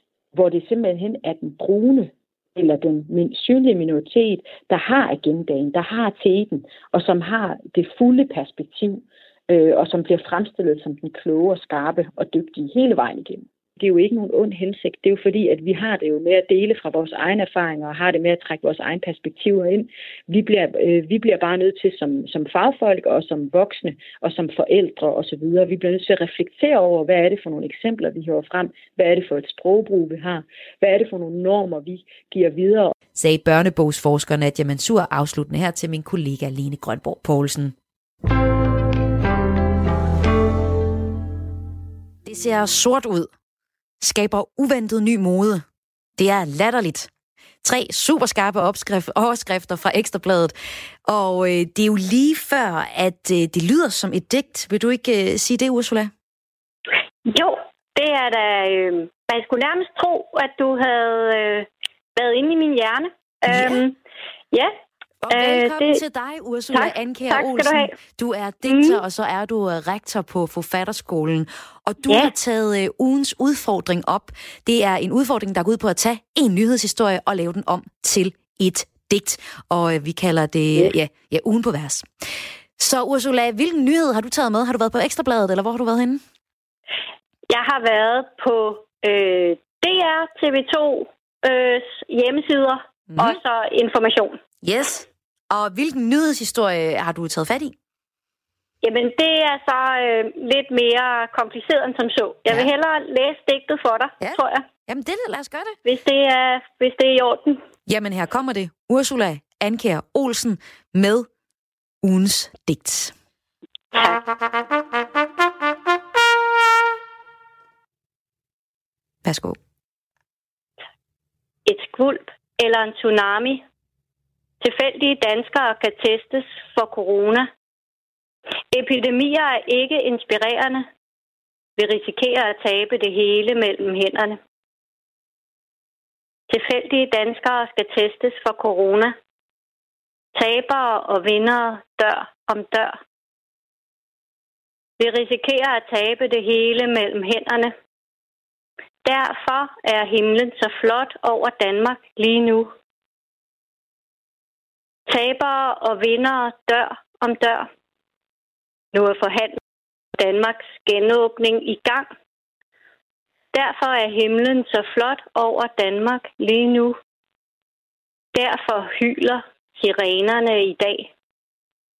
hvor det simpelthen er den brune eller den synlige minoritet, der har agendaen, der har teten, og som har det fulde perspektiv, øh, og som bliver fremstillet som den kloge og skarpe og dygtige hele vejen igennem det er jo ikke nogen ond hensigt. Det er jo fordi, at vi har det jo med at dele fra vores egne erfaringer, og har det med at trække vores egne perspektiver ind. Vi bliver, øh, vi bliver bare nødt til som, som fagfolk, og som voksne, og som forældre osv., vi bliver nødt til at reflektere over, hvad er det for nogle eksempler, vi hører frem? Hvad er det for et sprogbrug, vi har? Hvad er det for nogle normer, vi giver videre? Sagde børnebogsforsker Nadia Mansur afsluttende her til min kollega Lene Grønborg Poulsen. Det ser sort ud skaber uventet ny mode. Det er latterligt. Tre superskarpe opskrift, overskrifter fra Ekstrabladet. Og øh, det er jo lige før, at øh, det lyder som et digt. Vil du ikke øh, sige det, Ursula? Jo, det er da... Øh, man skulle nærmest tro, at du havde øh, været inde i min hjerne. Ja. Øhm, ja, og velkommen øh, det... til dig, Ursula tak, Anker tak Olsen. Du, du er digter, mm. og så er du øh, rektor på Forfatterskolen. Og du ja. har taget uh, ugens udfordring op. Det er en udfordring, der går ud på at tage en nyhedshistorie og lave den om til et digt. Og vi kalder det ja. Ja, ja, ugen på vers. Så Ursula, hvilken nyhed har du taget med? Har du været på Ekstrabladet, eller hvor har du været henne? Jeg har været på øh, DR TV2 øh, hjemmesider, mm. og så information. Yes. Og hvilken nyhedshistorie har du taget fat i? Jamen, det er så øh, lidt mere kompliceret end som så. Jeg ja. vil hellere læse digtet for dig, ja. tror jeg. Jamen, det lad os gøre det. Hvis det er, hvis det er i orden. Jamen, her kommer det. Ursula Anker Olsen med ugens digt. Tak. Værsgo. Et skvulp eller en tsunami Tilfældige danskere kan testes for corona. Epidemier er ikke inspirerende. Vi risikerer at tabe det hele mellem hænderne. Tilfældige danskere skal testes for corona. Tabere og vindere dør om dør. Vi risikerer at tabe det hele mellem hænderne. Derfor er himlen så flot over Danmark lige nu. Tabere og vindere dør om dør. Nu er forhandlet Danmarks genåbning i gang. Derfor er himlen så flot over Danmark lige nu. Derfor hyler sirenerne i dag.